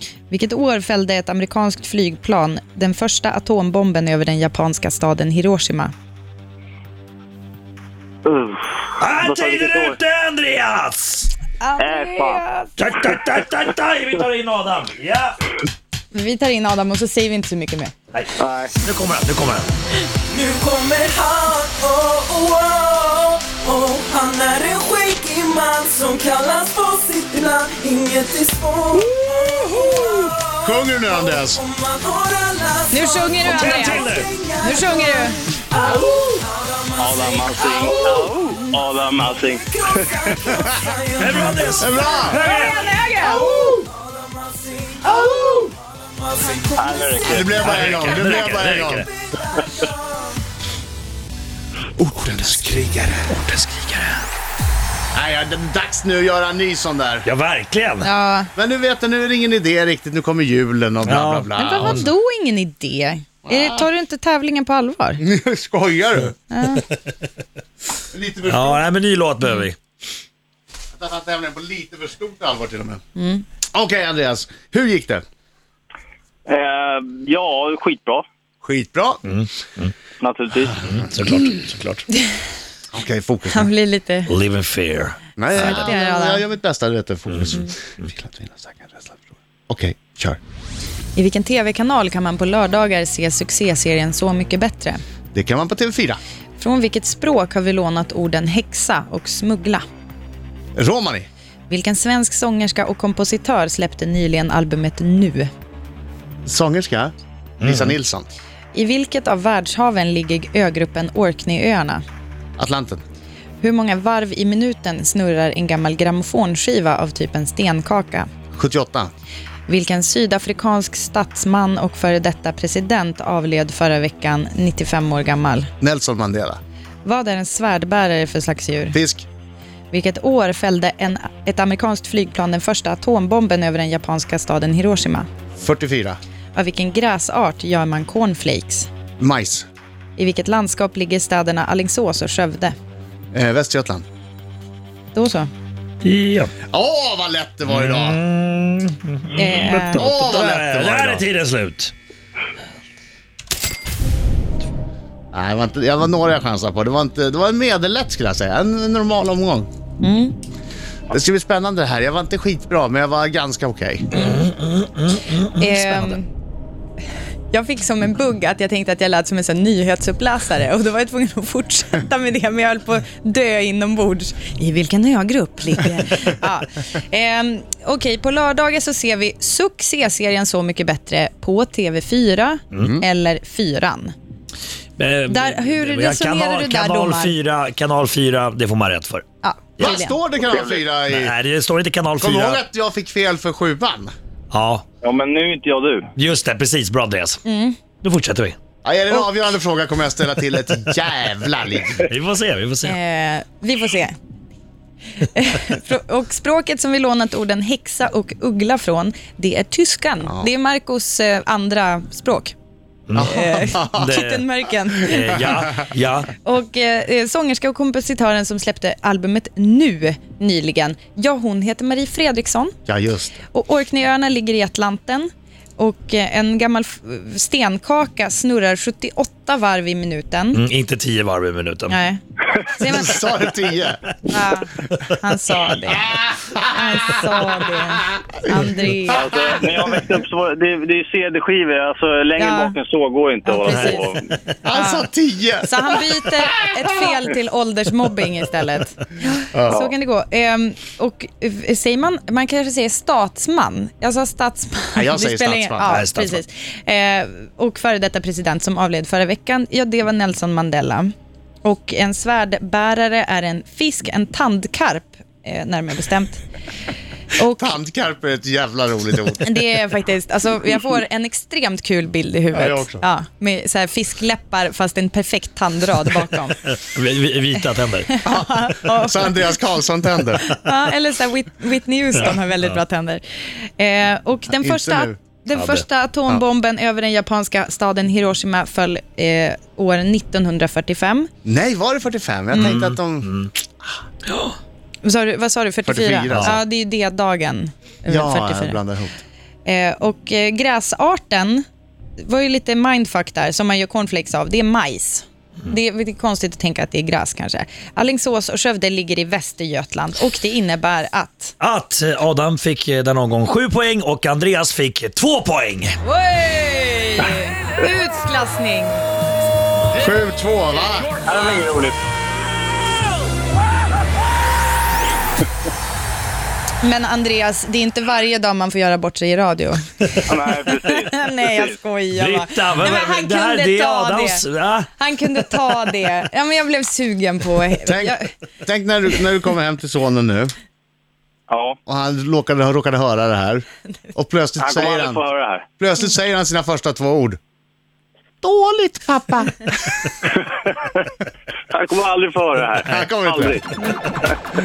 Vilket år fällde ett amerikanskt flygplan den första atombomben över den japanska staden Hiroshima? Uh. Här Vad sa du, tiden vilket är år? ute Andreas! Äh, fan. Tack, tack, tack, tack, tack! Vi tar in Adam. Ja! Vi tar in Adam och så säger vi inte så mycket mer. Nej. Nu kommer han, nu kommer han. Nu kommer han, oh, oh, oh, oh. Han är en skäggig man som kallas på sitt namn Inget är svårt Sjunger du nu Andreas? Om man har alla Nu svar. sjunger du En Andreas! till nu! Nu sjunger du! Adam Alsing. Adam Alsing. Krossar, krossar, Det är jag bra Anders! Bra! Nej, nu räcker Det det. blev bara en gång, det Nu blev räcker bara det, en nu räcker gång. det. Ordens krigare. Ordens krigare. Nej, ja, det är dags nu att göra en ny sån där. Ja, verkligen. Ja. Men nu vet du, nu är det ingen idé riktigt. Nu kommer julen och bla bla Ja. bla. Men vad, vadå ingen idé? Är det, tar du inte tävlingen på allvar? Skojar du? Lite för Ja, nej, men ny låt behöver vi. Jag tar tävlingen på lite för stort allvar till och med. Mm. Okej Andreas, hur gick det? Eh, ja, skitbra. Skitbra. Naturligtvis. Såklart, såklart. Okej, fokus. Han blir lite... Live in fear. Nej, jag, det är jag, alla. gör mitt bästa, du vet. det, Fokus. Vill att vinna, säkert rädsla för förlora. Okej, kör. I vilken tv-kanal kan man på lördagar se succéserien Så mycket bättre? Det kan man på TV4. Från vilket språk har vi lånat orden häxa och smuggla? Romani. Vilken svensk sångerska och kompositör släppte nyligen albumet Nu? Sångerska. Lisa Nilsson. I vilket av världshaven ligger ögruppen Orkneyöarna? Atlanten. Hur många varv i minuten snurrar en gammal grammofonskiva av typen stenkaka? 78. Vilken sydafrikansk statsman och före detta president avled förra veckan, 95 år gammal? Nelson Mandela. Vad är en svärdbärare för slags djur? Fisk. Vilket år fällde en, ett amerikanskt flygplan den första atombomben över den japanska staden Hiroshima? 44. Av vilken gräsart gör man cornflakes? Majs. I vilket landskap ligger städerna Alingsås och Skövde? Eh, Västergötland. Då så. Ja. Åh, vad lätt det var idag! Eh, Åh, vad lätt Mm. det Där, var där är idag! tiden slut. Nej, det var, inte, det var några jag chansade på. Det var, inte, det var en medellätt skulle jag säga. En en normal omgång. Mm. Det ska bli spännande det här. Jag var inte skitbra, men jag var ganska okej. Ehm, jag fick som en bugg att jag tänkte att jag lät som en sån här nyhetsuppläsare och då var jag tvungen att fortsätta med det, men jag höll på att dö inombords. I vilken ögrupp ligger... ja. Ehm, Okej, på lördagar så ser vi succéserien Så mycket bättre på TV4 Mm. eller Fyran. Eh, Där- hur resonerar du där, kanal domar? 4, kanal 4, det får man rätt för. Ja, Vad tydligen. står det kanal 4 i? Nej, det står inte kanal Kom 4. ihåg att jag fick fel för sjuan. Ja, Ja, men nu är inte jag du. just det. Precis. Bra Andreas. Mm. Då fortsätter vi. Ja, är det en avgörande fråga kommer jag ställa till ett jävla liv. Vi får se, vi får se. Eh, vi får se. Frå- och språket som vi lånat orden häxa och uggla från, det är tyskan. Det är Marcos eh, andra språk. Mm. Eh, Det- Kittenmörken. eh, ja, ja. Och eh, sångerska och kompositören som släppte albumet Nu nyligen, ja hon heter Marie Fredriksson Ja, just det. och Orkneyöarna ligger i Atlanten och eh, en gammal f- stenkaka snurrar 78 varv i minuten. Mm, inte tio varv i minuten. Nej. Säger man Du sa det 10. Ja, han sa det. Han sa det. André. Alltså, när jag växte upp så var det, det är CD-skivor. Alltså, längre Ja. bak än så går inte att Ja, hålla precis. på. Han sa 10. Så han byter ett fel till åldersmobbing istället. Så kan det gå. Ehm, och eh, säger man, man kanske säger statsman. Jag sa statsman. Nej, jag Det säger spelar ingen- statsman. Ja, Nej, statsman. Precis. Ehm, och före detta president som avled förra veckan, ja det var Nelson Mandela. Och en svärdbärare är en fisk, en tandkarp, eh, närmare bestämt. Och Tandkarp är ett jävla roligt ord. Det är faktiskt, alltså, jag får en extremt kul bild i huvudet. Ja, jag också. Ja, med så här fiskläppar fast en perfekt tandrad bakom. Vi- vi- Vita tänder. Så Andreas Karlsson tänder. ja, eller så här Whit- Whitney Houston har väldigt bra tänder. Eh, och den Inte första, nu. den Hade. första atombomben över den japanska staden Hiroshima föll eh, år 1945. Nej, var det 45? Jag tänkte att de... Vad sa du? Vad sa du 44? 44, alltså. Ja, det är ju D-dagen. eh, Ja, 44. jag blandar ihop. Eh, och eh, gräsarten var ju lite mindfuck där, som man gör cornflakes av. Det är majs. Det är lite konstigt att tänka att det är gräs kanske. Alingsås och Skövde ligger i Västergötland och det innebär att... Att eh, Adam fick eh, den omgång 7 poäng och Andreas fick eh, 2 poäng. Utklassning! 7-2, va? Det var inget roligt. Men Andreas, det är inte varje dag man får göra bort sig i radio. Nej, precis. Nej, jag skojar bara. Britta, Nej, men han det här kunde det är ta Adams... det. Ja. Han kunde ta det. Ja, men jag blev sugen på... Tänk, Jag, tänk när, du, när du kommer hem till sonen nu Ja, och han råkade, råkade höra det här. Och plötsligt han kommer säger aldrig få han, höra det här. plötsligt säger han sina första två ord. Dåligt pappa. Han kommer aldrig få höra det här. Han kommer inte. Aldrig.